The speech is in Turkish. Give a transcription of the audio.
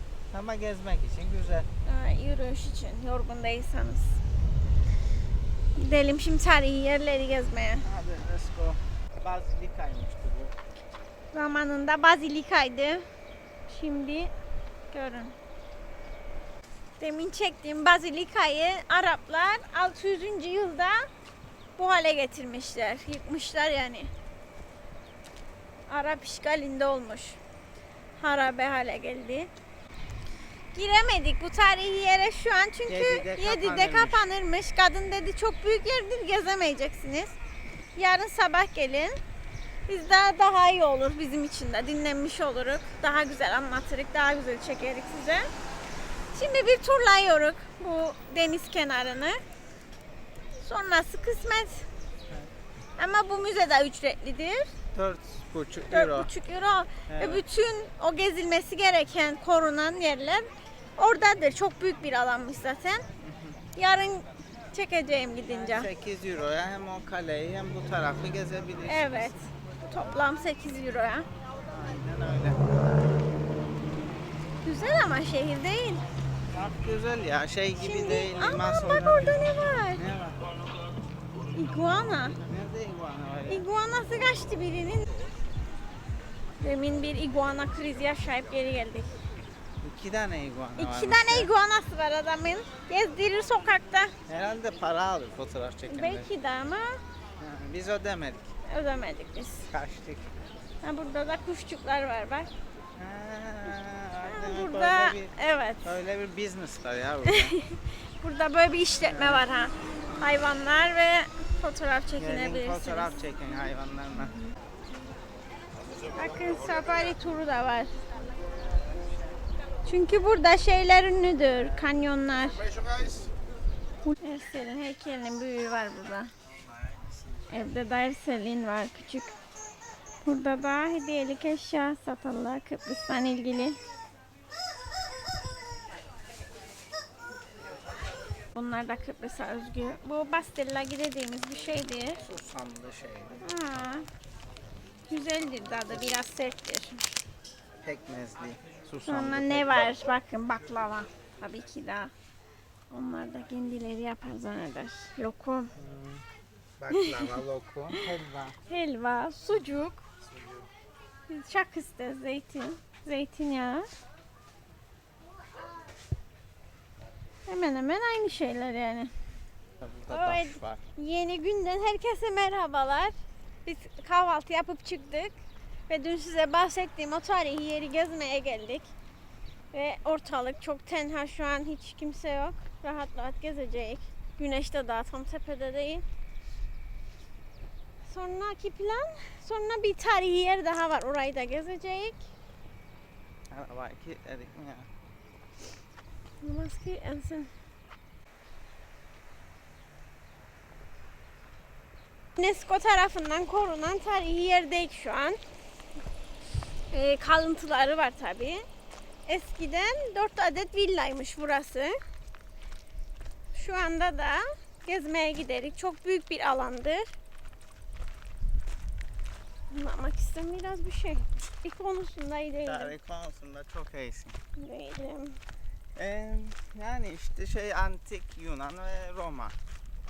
Ama gezmek için güzel. Ha, yürüyüş için yorgun değilseniz. Gidelim şimdi tarihi yerleri gezmeye. Hadi let's go. Bazilikaymıştı bu. Zamanında bazilikaydı. Şimdi görün. Demin çektiğim bazilikayı Araplar 600. yılda bu hale getirmişler. Yıkmışlar yani. Arap işgalinde olmuş. Harabe hale geldi. Giremedik bu tarihi yere şu an çünkü Yedide 7'de kapanırmış. kapanırmış. Kadın dedi çok büyük yerdir gezemeyeceksiniz. Yarın sabah gelin. Biz daha daha iyi olur bizim için de dinlenmiş oluruz. Daha güzel anlatırız, daha güzel çekerik size. Şimdi bir turlayıyoruz bu deniz kenarını. Sonrası kısmet. Ama bu müze de ücretlidir. 4,5 euro. 4,5 euro. Evet. Ve bütün o gezilmesi gereken korunan yerler oradadır. Çok büyük bir alanmış zaten. Yarın çekeceğim gidince. 8 euroya hem o kaleyi hem bu tarafı gezebilirsiniz. Evet. Toplam 8 euroya. Aynen öyle. Güzel ama şehir değil. Bak güzel ya şey gibi Şimdi, değil. liman bak orada ne var? Ne var? İguana. Nerede iguana var ya? İguanası kaçtı birinin. Demin bir iguana krizi yaşayıp geri geldik. İki tane iguana İki varmış tane ya. iguanası var adamın. Gezdirir sokakta. Herhalde para alır fotoğraf çekenler. Belki de ama Ha, biz ödemedik. ödemedik biz. Kaçtık. Ha, burada da kuşçuklar var bak. Demek burada Böyle bir, evet. böyle bir business var ya burada. Burada böyle bir işletme var ha. Hayvanlar ve fotoğraf Gelin çekinebilirsiniz. fotoğraf çekin hayvanlarla. Bakın safari turu da var. Çünkü burada şeyler ünlüdür, kanyonlar. Ersel'in heykelinin büyüğü var burada. Evde de Ersel'in var küçük. Burada da hediyelik eşya satırlar Kıbrıs'tan ilgili. Bunlar da Kıbrıs'a özgü. Bu Bastellagi dediğimiz bir şeydir. Susamlı şey. Ha. Güzeldir tadı biraz serttir. Pekmezli. Susamlı. Sonra ne var? Bakın baklava. Tabii ki daha. Onlar da kendileri yapar zanneder. Lokum, Baklava, lokum, helva. helva, sucuk. Biz Şakıste, zeytin, zeytinyağı. Hemen hemen aynı şeyler yani. Burada Evet. var. Yeni günden herkese merhabalar. Biz kahvaltı yapıp çıktık. Ve dün size bahsettiğim o tarihi yeri gezmeye geldik. Ve ortalık çok tenha şu an hiç kimse yok. Rahat rahat gezeceğiz. Güneş de daha tam tepede değil. Sonraki plan, sonra bir tarihi yer daha var. Orayı da gezeceğiz. Ha, var ki dedik mi ya? Maske ensin. UNESCO tarafından korunan tarihi yerdeyiz şu an. Ee, kalıntıları var tabi. Eskiden 4 adet villaymış burası. Şu anda da gezmeye giderik. Çok büyük bir alandır. Anlatmak istem biraz bir şey. Bir konusunda iyi değilim. Tarih konusunda çok iyisin. Değilim. Yani işte şey antik Yunan ve Roma